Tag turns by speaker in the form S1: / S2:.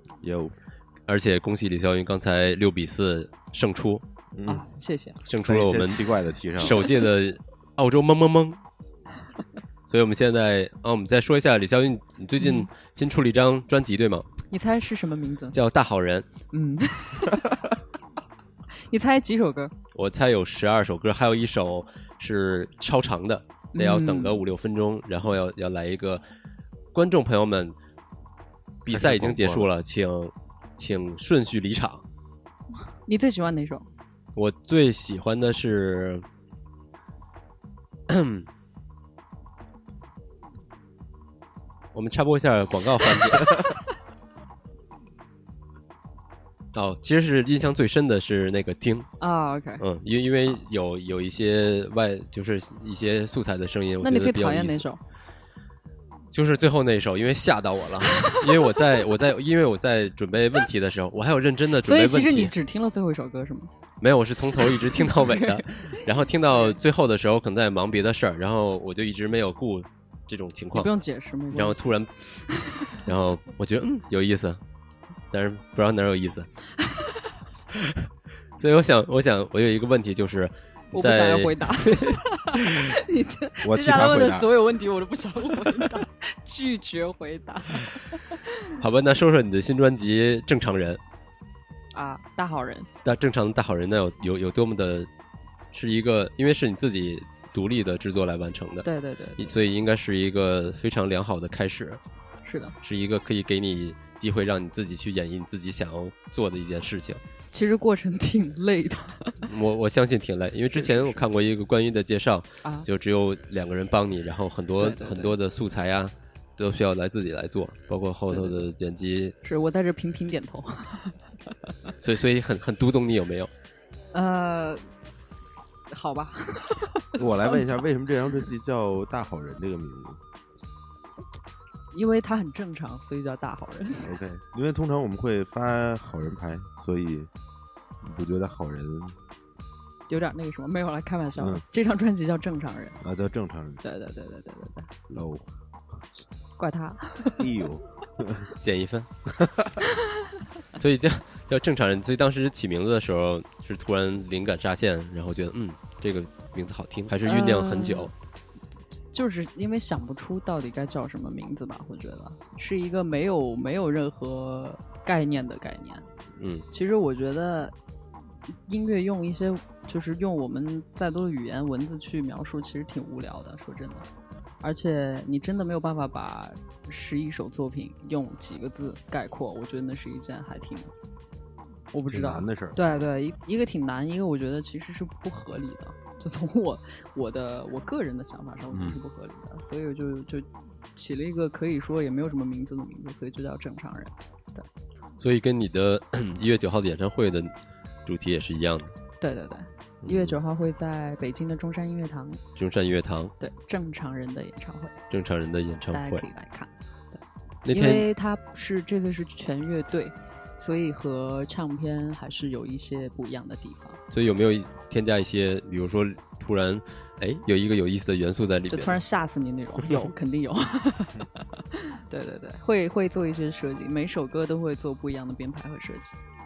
S1: 有，
S2: 而且恭喜李霄云刚才六比四胜出，
S1: 嗯
S3: 啊，，谢谢。
S2: 胜出
S1: 在
S2: 了
S1: 一
S2: 我
S1: 些
S2: 们
S1: 奇怪的 题上，
S2: 首届的澳洲蒙蒙蒙。所以我们现在啊，我们再说一下李霄云，你最近新出了一张专辑对吗？
S3: 你猜是什么 名字？
S2: 嗯叫《大好人》，
S3: 嗯， 你猜几首歌？
S2: 我猜有十二首歌，还有一首是超长的，那要等个
S3: 嗯
S2: 五六分钟，然后要要来一个观众朋友们，比赛已经结束了，请请顺序离场。
S3: 你最喜欢哪首？
S2: 我最喜欢的是， 我们插播一下广告环节。哦，其实是印象最深的是那个听，
S3: 啊，OK。
S2: 嗯，因因为有有一些外，就是一些素材的声音，我觉
S3: 那你
S2: 得
S3: 最
S2: 比较
S3: 讨厌
S2: 有
S3: 哪
S2: 意思？
S3: 首？
S2: 就是最后那一首，因为吓到我了， 因为我在我在因为我在准备问题的时候，我还有认真的准
S3: 所
S2: 备
S3: 以
S2: 问题。哦
S3: 其实你只听了最后一首歌是吗？
S2: 没有，我是从头一直听到尾的，然后听到最后的时候，可能在忙别的事儿，然后我就一直没有顾这种情
S3: 你
S2: 况
S3: 不，用解释，没关系。
S2: 然后突 然，然后我觉得嗯有意思，但是不知道哪儿有 意思， 所以我想，我想我有一个问题就是，
S3: 我不
S2: 在
S3: 想要回 答。你这
S1: 我
S3: 接
S1: 替
S3: 下
S1: 他
S3: 来问
S1: 回
S3: 的
S1: 答
S3: 所有问题我都不想回答，拒绝回答。
S2: 好吧，那说说你的新专辑《正常人》。
S3: 啊，大好人。
S2: 那正常的大好人呢，有有有多么的，是一个，因为是你自己独立的制作来完成的，
S3: 对对对，对
S2: 所以应该是一个非常良好的开始，
S3: 是的。
S2: 是一个可以给你机会让你自己去演绎你自己想要做的一件事情。
S3: 其实过程挺累的嗯
S2: 我我相信挺累，因为之前我看过一个关于的介绍，
S3: 啊。
S2: 就只有两个人帮你，然后很多
S3: 对对对
S2: 很多的素材啊，都需要来自己来做，包括后头的剪辑，
S3: 是我在这频频点头。
S2: 所以所以很很读懂你有没有？
S3: 呃，好吧，
S1: 我来问一下，为什么这张专辑叫《大好人》这个名 字
S3: 因为他很正常，所以叫大好人。
S1: ？OK，因为通常我们会发好人牌，所以你不觉得好人
S3: 有点那个什么，没有了，开玩笑的。
S1: 嗯
S3: 这张专辑叫《正常人》。
S1: 啊叫正常人
S3: 对对对对对对对，
S1: low？
S3: 怪他。
S1: 哎呦，
S2: 减一 分。所以叫叫正常人。所以当时起名字的时候是突然灵感乍现，然后觉得嗯，这个名字好听，还是酝酿很久。
S3: 嗯就是因为想不出到底该叫什么名字吧，我觉得是一个没有没有任何概念的概念。
S2: 嗯，
S3: 其实我觉得音乐用一些就是用我们再多的语言文字去描述，其实挺无聊的。说真的，而且你真的没有办法把十一首作品用几个字概括，我觉得那是一件还挺我不知
S1: 挺
S3: 道
S1: 难的事儿。
S3: 对对，一一个挺难，一个我觉得其实是不合理的。就从我我的我个人的想法上，我觉
S2: 嗯
S3: 得是不合理的，所以我就就起了一个可以说也没有什么名字的名字，所以就叫正常人。
S2: 所以跟你的 一月九号的演唱会的主题也是一样的，
S3: 对对对，
S2: 嗯
S3: 一月九号会在北京的中山音乐堂，
S2: 中山音乐堂
S3: 对正常人的演唱会，
S2: 正常人的演唱
S3: 大家
S2: 会
S3: 可以来看，
S2: 那
S3: 因
S2: 天
S3: 为它是这次是全乐队，所以和唱片还是有一些不一样的地方。
S2: 所以有没有添加一些，比如说突然哎有一个有意思的嗯元素在里
S3: 就
S2: 面？
S3: 突然吓死你那 种，有肯定有。 对对对，会会做一些设计，每首歌都会做不一样的编排和设计，